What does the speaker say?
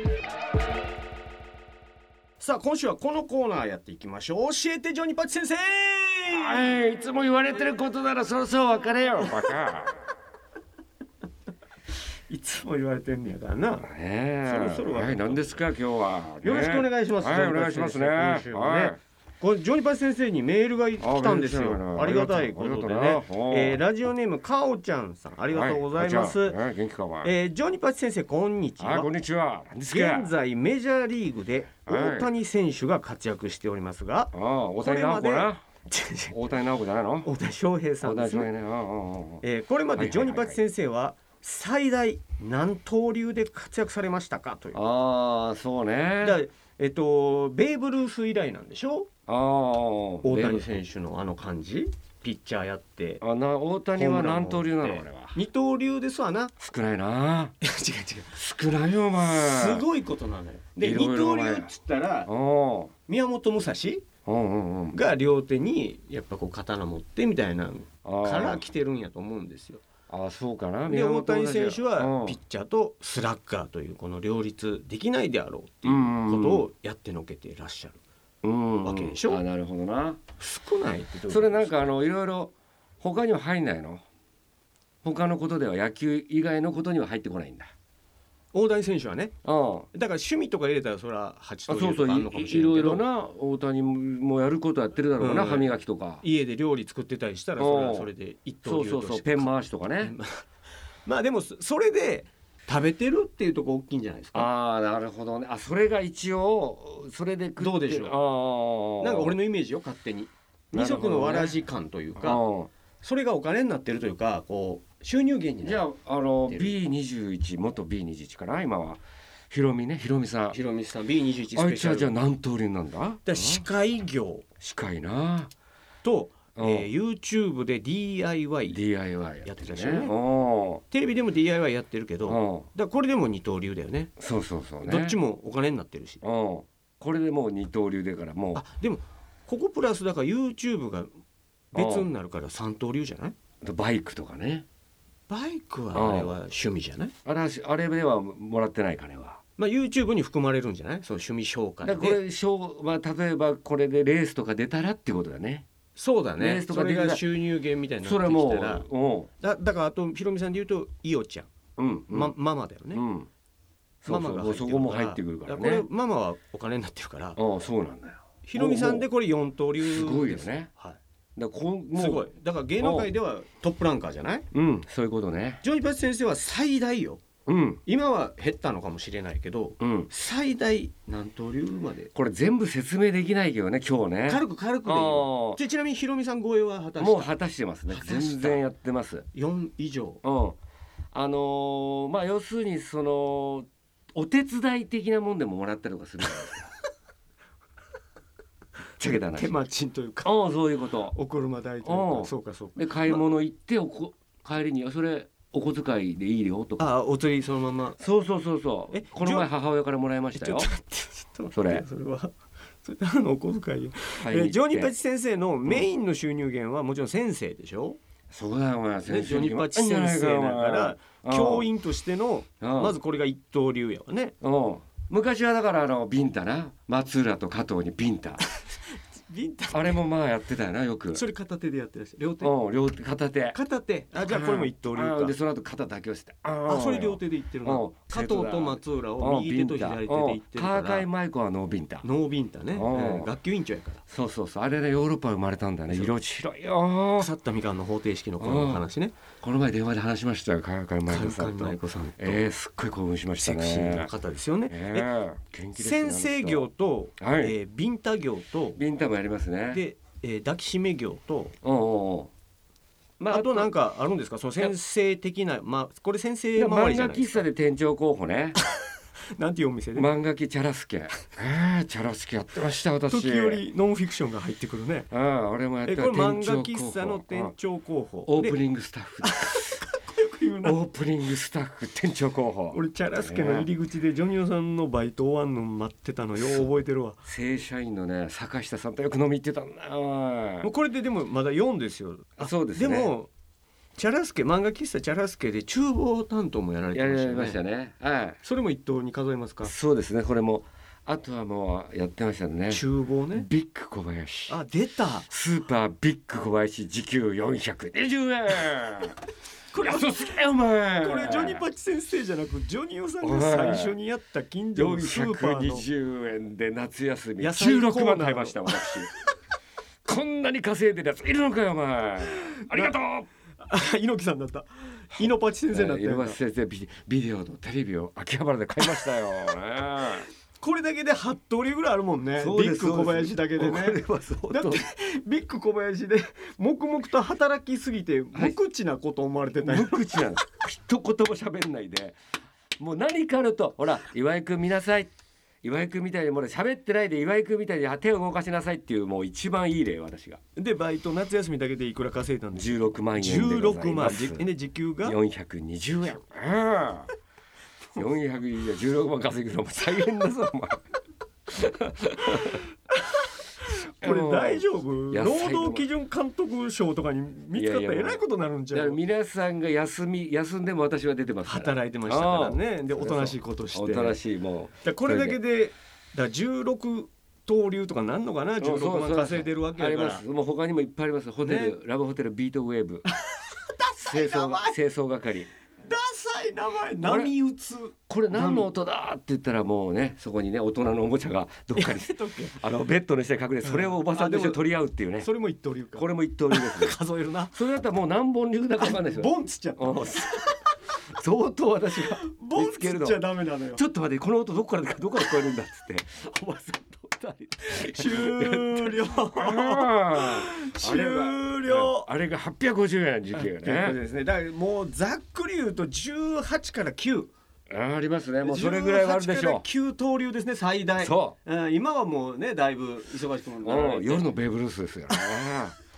さあ今週はこのコーナーやっていきましょう教えてジョニパチ先生い、いつも言われてることならそろそろ別れよバカ。いつも言われてんねやからなねえ。そろそろ別れはい何ですか今日は。ねよろしくお願いします、はいお願いしますね。今週もねはい。これジョニパチ先生にメールが来たんですあメール来たよよあねりがたいことでありがねとうなおうえーラジオネームかおちゃんさんありがとうございます、はいじゃあね元気かお前。えージョニパチ先生こんにちはいはこんにちは。何ですか。現在メジャーリーグではい大谷選手が活躍しておりますが、ああ大谷直子これまな。大谷直子じゃないの。大谷翔平さ大んで谷す翔ね、平ね。うんうんうん。えーこれまはでいジョニパチ先生は最大何刀流で活躍されましたかというああそうね。だえっとベーブ・ルース以来なんでしょああ大谷選手のあの感じピッチャーやってあな大谷は何刀流なホのーム俺は。二刀流ですわな少ないな。違う違う少ないよお前。 すごいことなのよいでろ二いろ刀流っつったらお宮本武蔵ううんうんうん。が両手にやっぱこう刀持ってみたいなあーから来てるんやと思うんですよあそうかな。で宮大本同じ谷選手はうんピッチャーとスラッガーというこの両立できないであろうっていうんううんことをやってのけてらっしゃるうんわけでしょあなるほどな。少ないってどういうことそれなんかあのいろいろ他には入んないの。他のことでは野球以外のことには入ってこないんだ。大谷選手はねうん。だから趣味とか入れたらそれは8あとそうりそとうかあるのかもいしれいんろけいろどな大谷もやることやってるだろうな、うん歯磨きとか家で料理作ってたりしたらそれはそれで一そ刀う流そとうそしうてペン回しとかね まあでもそそれで食べてるっていうとこ大きいんじゃないですかああなるほどねあそれが一応それで食ってどうでしょなんか俺のイメージよ勝手にな二る足ほどねのわらじ感というかのそれがお金になってるというかこう収入源にじなるゃああの出る B21 元 B21 かな今はひろみねひろみさんヒロミさん B21 スペシャルあいつはじゃあ何通りなんだだ司会業近いなと、えうんー、YouTube で DIY DIY やってるらっしゃるねうんテレビでも DIY やってるけどだかうんらこれでも二刀流だよねそうそうそうねどっちもお金になってるしうんこれでもう二刀流だからもうあでもここプラスだから YouTube が別になるから三刀流じゃないバイクとかねバイクはあれは趣味じゃないあれはしあれではもらってない金は。まあ YouTube に含まれるんじゃないその趣味紹介だからこでれ賞は例えばこれでレースとか出たらってことだね。そうだレーねスとそかでれきないが収入源みたいになっそれはてきたらもだだからあとひろみさんで言うといおちゃん、う、うん、うん、ま、ママだよね、うん、そマうマそうがもうそこも入ってくるからね。これママはお金になってるからああそうなんだよ。ひろみさんでこれ四刀流ですごいよね。はだからこんい、もうすごい。だから芸能界ではトップランカーじゃないうんそういうことね。ジョニーパチ先生は最大ようん今は減ったのかもしれないけどうん。最大何刀流までこれ全部説明できないけどね今日ね。軽く軽くでいいよあちょちなみにひろみさん超えは果あたもしうた果たしてますね果。たした全然やってます。 4以上うん。あのーまあ要するにそのお手伝い的なもんでももらったりとかするじゃないですか。ちゃけた話手間賃というかああそういうことお車代といううかんそうかそうかで買い物行っておこ帰りに「それお小遣いでいいよ」とかああお釣りそのままそうそうそうそうえこの前母親からもらいましたちょよっと待って ちょっと待ってそれは それただのお小遣いよ買いえに行ってジョニーパチ先生のメインの収入源はもちろん先生でしょ、そうだよお前ね、ジョニーパチ先生だから教員としてのままずこれが一刀流やわねうん昔はだからあのビンタな松浦と加藤にビンタビンタあれもまあやってたよなよくそれ片手でやってらっしゃる両手うん両手片手片手あじゃあこれも一刀あーで流かその後肩だけをしてああそれ両手手でいってるなうん加藤と松浦を右手と左手でいってるかカーカイらマイコはノービンタノービンタね、えうんー学級委員長やからそうそうそうあれねヨーロッパ生まれたんだねそう色白いよ腐ったみかんの方程式のこの話ねこの前電話で話しましたよ川上舞カ子ンさカンんとマイコさんと、えー、すっごい興奮しましたセねクシーな方ですよね、えー元気ですね先生業と、あの人はいえービンタ業とビンタもやりますねで、えー抱きしめ業とおうおうおうまあとなんかかあるんですかその先生的なまあこれ先生周り漫じゃな画いで喫すか茶で店長候 補ねなんていうお店で、漫画喫チャラスケえー、チャラスケやってました私時折ノンフィクションが入ってくるねうん俺もやっえてこれた漫画店長候喫補茶の店長候補オープでニングスタッフですよく言うなオープニングスタッフ店長候補俺チャラスケの入り口でジョニオさんのバイト終わんの待ってたのよう覚えてるわ正社員のね坂下さんとよく飲み行ってたんだよもうこれででもまだ4ですよあそうですねでもチャラスケ漫画喫茶チャラスケで厨房担当もやられてやましたりよねましたねはそれも一等に数えますかいそうですねこれもあとはもうやってましたね厨房ねビッグ小林あ出たスーパービッグ小林時給420円これ安すぎよお前これジョニパチ先生じゃなくジョニオさんが最初にやった近所のスーパーの420円で夏休み野菜コーナー16万買いました私 こんなに稼いでるやついるのかよお前ありがとうあ猪木さんだった猪パチ先生だったえーよ井な上先生ビデビデオとテレビを秋葉原で買いましたよ、ねこれだけで8通りぐらいあるもんねそうビでッすグ小林だけでねこれは相当だってビッグ小林で黙々と働きすぎて無口なこと思われてたよ、無口なの一言も喋んないでもう何かあるとほら岩井君見なさい岩井君みたいにもうね喋ってないで岩井君みたいに手を動かしなさいっていうもう一番いい例私がでバイト夏休みだけでいくら稼いだんです16万円でござ16いま万すじで時給が420円うん420円16万稼ぐのも大変だぞお前 これ大丈夫野労菜働基準監督賞とかに見つかったらいやいえやもうらいことになるんじだゃからう皆さんが休み休んでも私は出てますから働いてましたからねでああおとなしいことしておとなしいもだからこれだけでだから16刀流とかなんのかなう16万稼いでるわけあやりかまらすもう他にもいっぱいありますホテル、ラブホテルビートウェ ーブ清掃清掃係ダサい名前波打つこれ何の音だって言ったらもうねそこにね大人のおもちゃがどっかにとけあのベッドの下に隠れてそれをおばさんと一緒に取り合うっていうねそれも一刀流かこれも一刀 流ですね数えるなそれだったらもう何本流だかわかんないですよボンつっちゃうん相当私がボン見つつけるっのちゃダメなのよ ちょっと待ってこの音どこからどこから聞こえるんだっつっておばさんと二人終 了終了あれが850円時給ということねですねだからもうざっくり言うと18から9あありますねもうそれぐらいはあるでしょ9刀流ですね最大そうん今はもうねだいぶ忙しくもうならうれんて夜のベーブ・ルースで すよね